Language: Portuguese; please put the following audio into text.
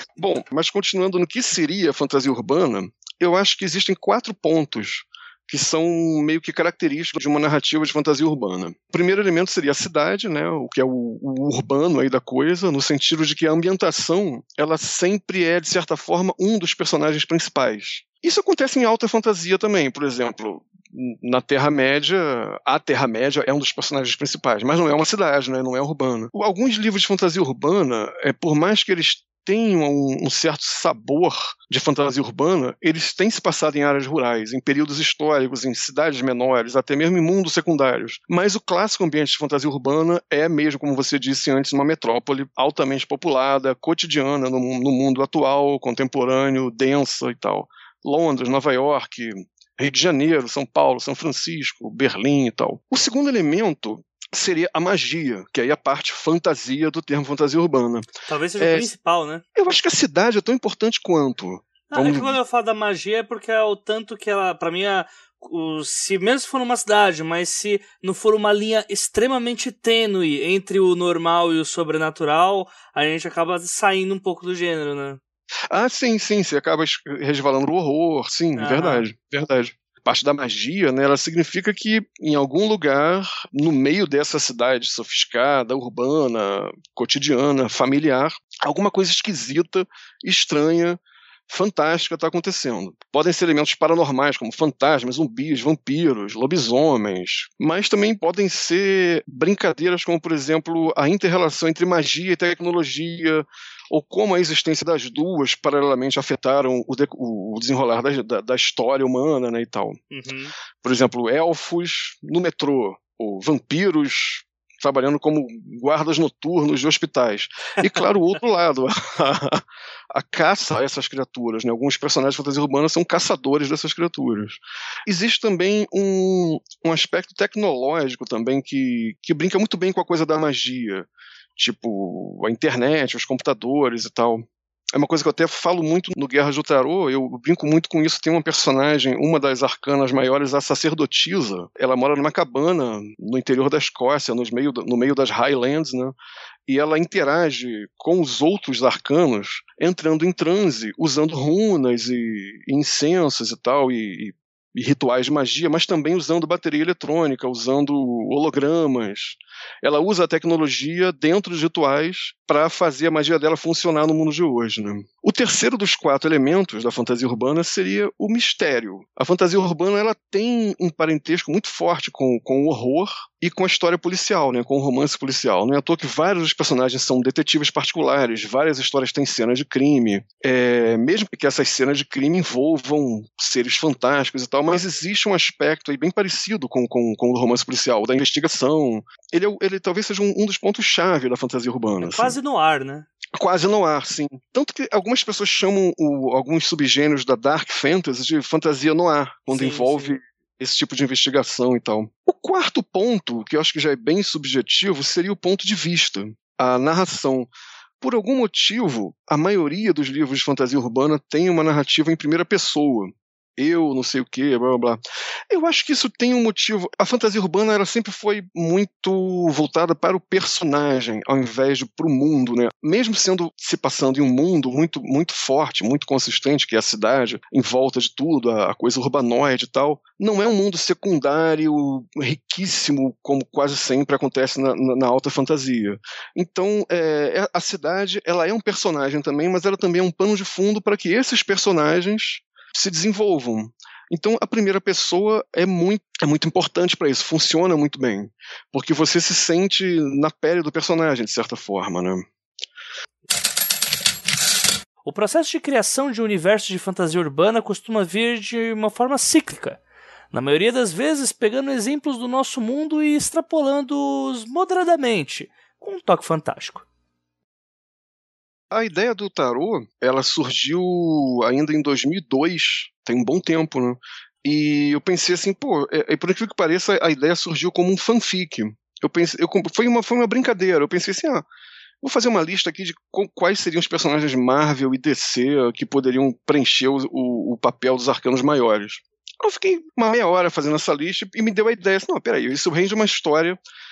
Bom, mas continuando no que seria fantasia urbana, eu acho que existem quatro pontos que são meio que característicos de uma narrativa de fantasia urbana. O primeiro elemento seria a cidade, né, o que é o, o, urbano aí da coisa, no sentido de que a ambientação, ela sempre é de certa forma um dos personagens principais. Isso acontece em alta fantasia também, por exemplo, na Terra-média, a Terra-média é um dos personagens principais, mas não é uma cidade, né? não é urbana. Alguns livros de fantasia urbana, é, por mais que eles têm um, um, certo sabor de fantasia urbana, eles têm se passado em áreas rurais, em períodos históricos, em cidades menores, até mesmo em mundos secundários. Mas o clássico ambiente de fantasia urbana é mesmo, como você disse antes, uma metrópole altamente populada, cotidiana no, no mundo atual, contemporâneo, densa e tal. Londres, Nova York, Rio de Janeiro, São Paulo, São Francisco, Berlim e tal. O segundo elemento seria a magia, que aí é a parte fantasia do termo fantasia urbana. Talvez seja é, o principal, né? Eu acho que a cidade é tão importante quanto. Ah, é que quando eu falo da magia é porque é o tanto que ela, para mim, é, o, se mesmo se for numa cidade, mas se não for uma linha extremamente tênue entre o normal e o sobrenatural, a gente acaba saindo um pouco do gênero, né? Ah, sim, sim, você acaba resvalando o horror, sim, Aham. verdade, verdade parte da magia, né, ela significa que em algum lugar, no meio dessa cidade sofisticada, urbana, cotidiana, familiar, alguma coisa esquisita, estranha, fantástica está acontecendo. Podem ser elementos paranormais, como fantasmas, zumbis, vampiros, lobisomens, mas também podem ser brincadeiras como, por exemplo, a interrelação entre magia e tecnologia, ou como a existência das duas paralelamente afetaram o, de, o desenrolar da, da, da, história humana né, e tal. Uhum. Por exemplo, elfos no metrô, ou vampiros trabalhando como guardas noturnos de hospitais. E, claro, o outro lado, a, a, caça a essas criaturas. Né? Alguns personagens de fantasia urbana são caçadores dessas criaturas. Existe também um, um aspecto tecnológico também que, que brinca muito bem com a coisa da magia tipo a internet, os computadores e tal. É uma coisa que eu até falo muito no Guerras do Tarô, eu brinco muito com isso. Tem uma personagem, uma das arcanas maiores, a sacerdotisa. Ela mora numa cabana no interior da Escócia, no meio, no meio das Highlands, né? E ela interage com os outros arcanos, entrando em transe, usando runas e, e incensos e tal, e, e e rituais de magia, mas também usando bateria eletrônica, usando hologramas. Ela usa a tecnologia dentro dos rituais para fazer a magia dela funcionar no mundo de hoje. Né? O terceiro dos quatro elementos da fantasia urbana seria o mistério. A fantasia urbana ela tem um parentesco muito forte com, com o horror e com a história policial, né, com o romance policial. Não é à toa que vários dos personagens são detetives particulares, várias histórias têm cenas de crime, é, mesmo que essas cenas de crime envolvam seres fantásticos e tal, mas existe um aspecto aí bem parecido com, com, com o romance policial, da investigação. Ele, é, ele talvez seja um, um dos pontos-chave da fantasia urbana. É assim. Quase no ar, né? Quase no ar, sim. Tanto que algumas pessoas chamam o, alguns subgêneros da Dark Fantasy de fantasia no ar, quando sim, envolve sim. esse tipo de investigação e tal. O quarto ponto, que eu acho que já é bem subjetivo, seria o ponto de vista. A narração. Por algum motivo, a maioria dos livros de fantasia urbana tem uma narrativa em primeira pessoa eu, não sei o que, blá blá blá. Eu acho que isso tem um motivo. A fantasia urbana ela sempre foi muito voltada para o personagem, ao invés de para o mundo, né? Mesmo sendo se passando em um mundo muito muito forte, muito consistente, que é a cidade, em volta de tudo, a, a coisa urbanoide e tal, não é um mundo secundário riquíssimo, como quase sempre acontece na, na, na alta fantasia. Então, é, é, a cidade ela é um personagem também, mas ela também é um pano de fundo para que esses personagens se desenvolvam. Então, a primeira pessoa é muito, é muito importante para isso, funciona muito bem, porque você se sente na pele do personagem, de certa forma, né? O processo de criação de um universo de fantasia urbana costuma vir de uma forma cíclica, na maioria das vezes pegando exemplos do nosso mundo e extrapolando-os moderadamente, com um toque fantástico. A ideia do tarô, ela surgiu ainda em 2002, tem um bom tempo, né? E eu pensei assim, pô, é, é, por incrível que pareça, a ideia surgiu como um fanfic. Eu pensei, eu, foi, uma, foi uma brincadeira. Eu pensei assim, ah, vou fazer uma lista aqui de quais seriam os personagens Marvel e DC que poderiam preencher o, o, o papel dos arcanos maiores. Eu fiquei uma meia hora fazendo essa lista e me deu a ideia assim, não, peraí, isso rende uma história